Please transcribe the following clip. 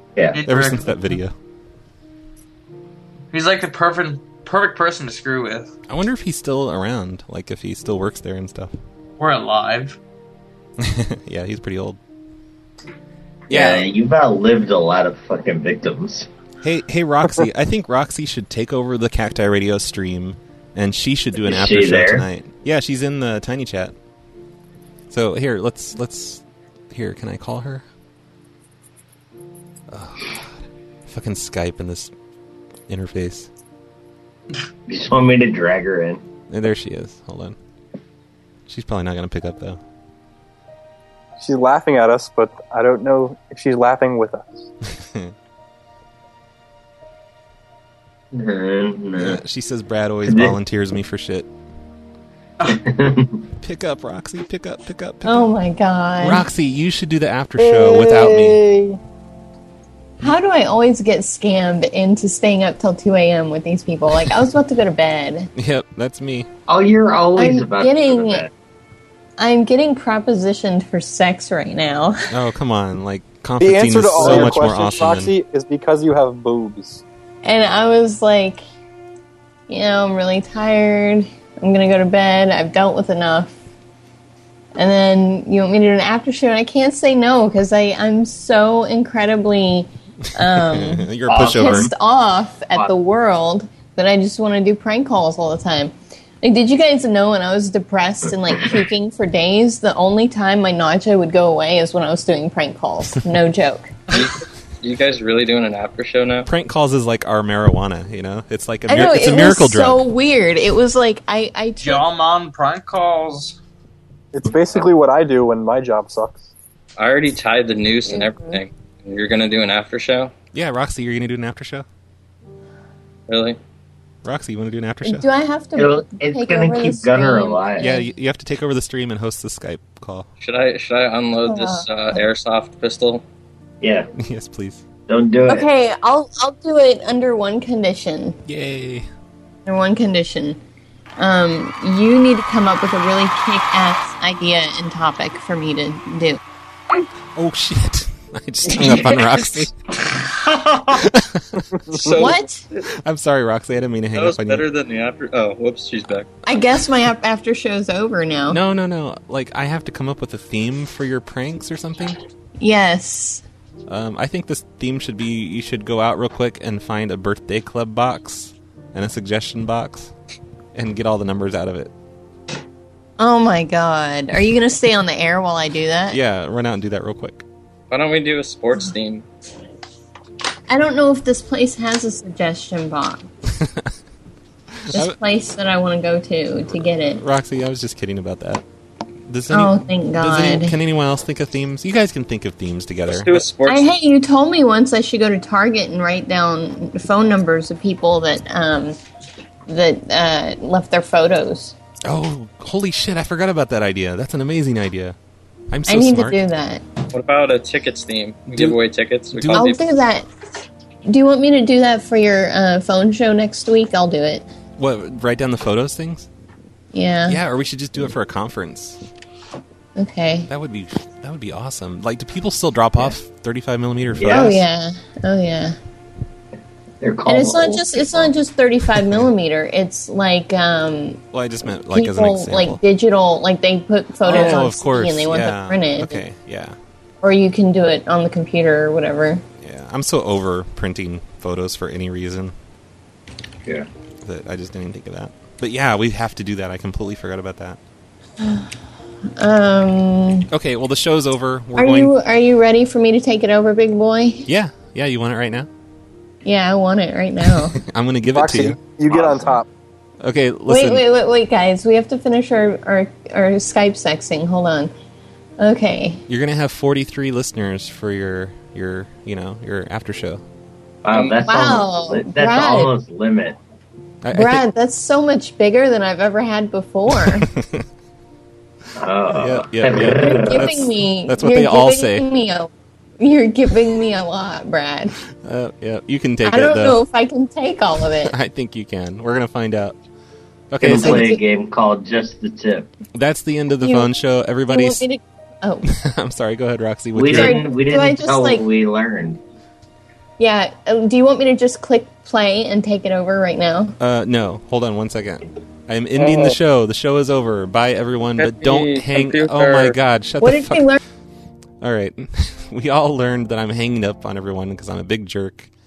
Yeah. Ever since that video, He's like the perfect perfect person to screw with. I wonder if he's still around. Like if he still works there and stuff. We're alive. yeah, he's pretty old. Yeah, you've outlived a lot of fucking victims. Hey, hey, Roxy. I think Roxy should take over the Cacti Radio stream, and she should do an Is after she show there? tonight. Yeah, she's in the tiny chat. So here, let's let's here. Can I call her? Ugh, fucking Skype in this interface. You just want me to drag her in? And there she is. Hold on. She's probably not gonna pick up though. She's laughing at us, but I don't know if she's laughing with us. Yeah, she says Brad always Could they- volunteers me for shit. pick up, Roxy. Pick up. Pick up. Pick Oh up. my god. Roxy, you should do the after show without me. How do I always get scammed into staying up till 2 a.m. with these people? Like, I was about to go to bed. Yep, that's me. Oh, you're always I'm getting. I'm getting propositioned for sex right now. Oh, come on. Like, The conferencing is answer to all so your much more questions, awesome. Foxy, is because you have boobs. And I was like, you know, I'm really tired. I'm going to go to bed. I've dealt with enough. And then you want me to do an after show, and I can't say no because I'm so incredibly um, than- You're a pushover. pissed off at the world that I just want to do prank calls all the time. Like, did you guys know when I was depressed and like puking for days, the only time my nausea would go away is when I was doing prank calls. No joke. You guys really doing an after show now? Prank calls is like our marijuana, you know? It's like a, I mir- know it's it a miracle was so drug. weird. It was like I I took- John on prank calls. It's basically what I do when my job sucks. I already tied the noose and everything. You're gonna do an after show? Yeah, Roxy, you're going to do an after show? Really? Roxy, you want to do an after show? Do I have to? It'll- it's take over the stream? Yeah, you, you have to take over the stream and host the Skype call. Should I should I unload this uh, airsoft pistol? Yeah. yes, please. Don't do Okay, I'll I'll do it under one condition. Yay! Under one condition, um, you need to come up with a really kick-ass idea and topic for me to do. Oh shit! I just hung up on Roxy. So- What? I'm sorry, Roxy. I didn't mean to hang That was up on you. better than the after. Oh, whoops, she's back. I guess my ap- after show's over now. No, no, no. Like I have to come up with a theme for your pranks or something. Yes. Um, I think this theme should be you should go out real quick and find a birthday club box and a suggestion box and get all the numbers out of it. Oh my god. Are you going to stay on the air while I do that? Yeah, run out and do that real quick. Why don't we do a sports theme? I don't know if this place has a suggestion box. this place that I want to go to to get it. Roxy, I was just kidding about that. Does Oh, thank does any- God. can anyone else think of themes? You guys can think of themes together. Let's do a sports. I, hey, you told me once I should go to Target and write down phone numbers of people that um, that uh, left their photos. Oh, holy shit! I forgot about that idea. That's an amazing idea. I'm so I need smart. to do that. What about a tickets theme? We give away tickets. We call I'll people- do that. Do you want me to do that for your uh, phone show next week? I'll do it. What? Write down the photos things. Yeah. Yeah, or we should just do it for a conference. Okay. That would be that would be awesome. Like, do people still drop off 35 millimeter photos? Oh yeah. Oh yeah. They're and it's not just it's not just 35 millimeter. It's like um, Well, I just meant like as an people example. like digital. Like they put photos oh, on of course. CD and they want yeah. them printed. Okay, yeah. Or you can do it on the computer or whatever. I'm so over printing photos for any reason. Yeah. That I just didn't think of that. But yeah, we have to do that. I completely forgot about that. Um, Okay, well the show's over. We're are going you are you ready for me to take it over, big boy? Yeah. Yeah, you want it right now? Yeah, I want it right now. I'm going to give it to you. You get on top. Okay, wait, listen. wait, wait, wait, guys. We have to finish our, our, our Skype sexing. Hold on. Okay. You're going to have 43 listeners for your your, you know, your after show. Wow, that's Wow, almost li- that's Brad. almost limit. I, I think- Brad, that's so much bigger than I've ever had before. Uh, yeah, yeah, yeah. you're giving That's- me. That's what you're they all giving say. Me a, you're giving me a lot, Brad. Uh, yeah, you can take I it don't know though. if I can take all of it. I think you can. We're gonna find out. Okay, Okay, gonna so play a game called Just the Tip. that's the end of the You- phone show. You Everybody's. want me to, oh, I'm sorry. Go ahead, Roxy. with We your- didn't we do didn't I just, tell like- what we learned. yeah. Um, do you want me to just click play and take it over right now? Uh, no, hold on one second. I'm ending the show. The show is over. Bye, everyone. But Happy don't hang. Oh computer. my God! Shut what the did fuck. we learn? All right, we all learned that I'm hanging up on everyone because I'm a big jerk,